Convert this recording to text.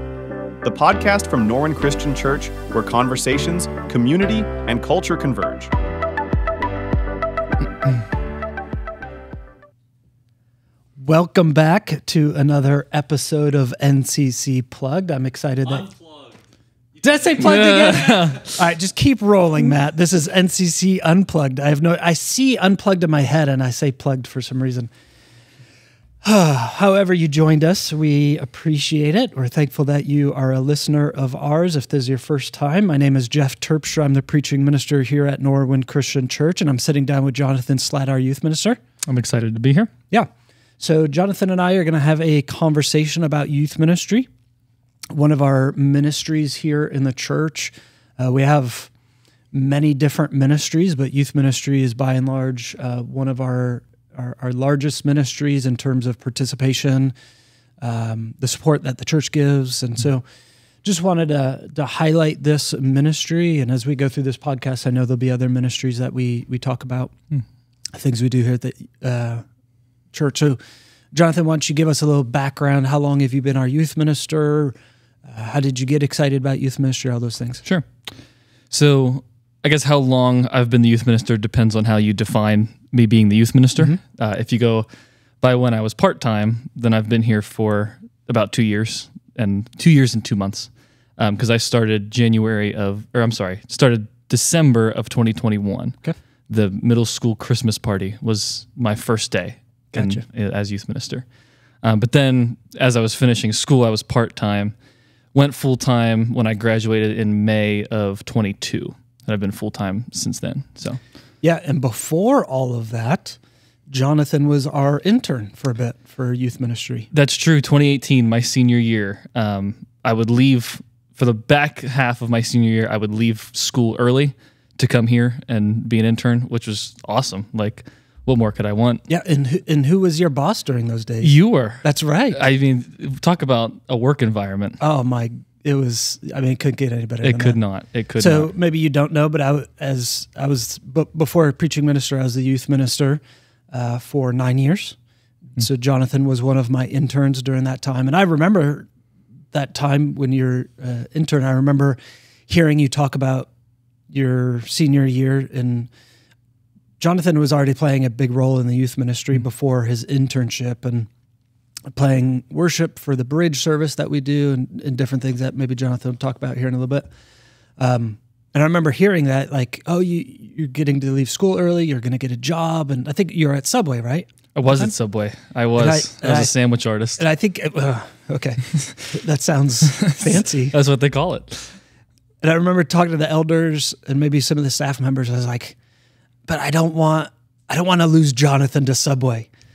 the podcast from Norwin Christian Church where conversations, community, and culture converge. Welcome back to another episode of NCC Plugged. I'm excited that. Did I say plugged again? All right, just keep rolling, Matt. This is NCC Unplugged. I have no. I see unplugged in my head, and I say plugged for some reason. However, you joined us, we appreciate it. We're thankful that you are a listener of ours. If this is your first time, my name is Jeff Terpstra. I'm the preaching minister here at Norwin Christian Church, and I'm sitting down with Jonathan Slatt, our youth minister. I'm excited to be here. Yeah. So, Jonathan and I are going to have a conversation about youth ministry, one of our ministries here in the church. Uh, we have many different ministries, but youth ministry is by and large uh, one of our, our, our largest ministries in terms of participation, um, the support that the church gives. And so, just wanted to, to highlight this ministry. And as we go through this podcast, I know there'll be other ministries that we, we talk about, things we do here at the uh, church. So, Jonathan, why don't you give us a little background? How long have you been our youth minister? Uh, how did you get excited about youth ministry? All those things. Sure. So, I guess how long I've been the youth minister depends on how you define me being the youth minister. Uh, if you go by when I was part time, then I've been here for about two years and two years and two months because I started January of, or I'm sorry, started December of 2021. Okay. The middle school Christmas party was my first day in- as youth minister. Um, but then, as I was finishing school, I was part time. Went full time when I graduated in May of 22, and I've been full time since then. So, Yeah, and before all of that, Jonathan was our intern for a bit for youth ministry. That's true. 2018, my senior year, um, I would leave for the back half of my senior year. I would leave school early to come here and be an intern, which was awesome. Like, what more could I want? Yeah, and who, and who was your boss during those days? You were. That's right. I mean, talk about a work environment. oh my, it was. I mean, it couldn't get any better. It could that. not. It could not. So not. maybe you don't know, but I as I was b- before preaching minister, I was the youth minister uh, for nine years. So Jonathan was one of my interns during that time, and I remember that time when you're uh, intern. I remember hearing you talk about your senior year, and Jonathan was already playing a big role in the youth ministry before his internship, and playing worship for the bridge service that we do, and, and different things that maybe Jonathan will talk about here in a little bit. Um, and I remember hearing that, like, oh, you you're getting to leave school early, you're going to get a job, and I think you're at Subway, right? I was at Subway. I was. And I- I, was I- a sandwich artist. And I think, uh, okay, that sounds fancy. That's what they call it. And I remember talking to the elders and maybe some of the staff members. I was like, but I don't want, I don't want to lose Jonathan to Subway.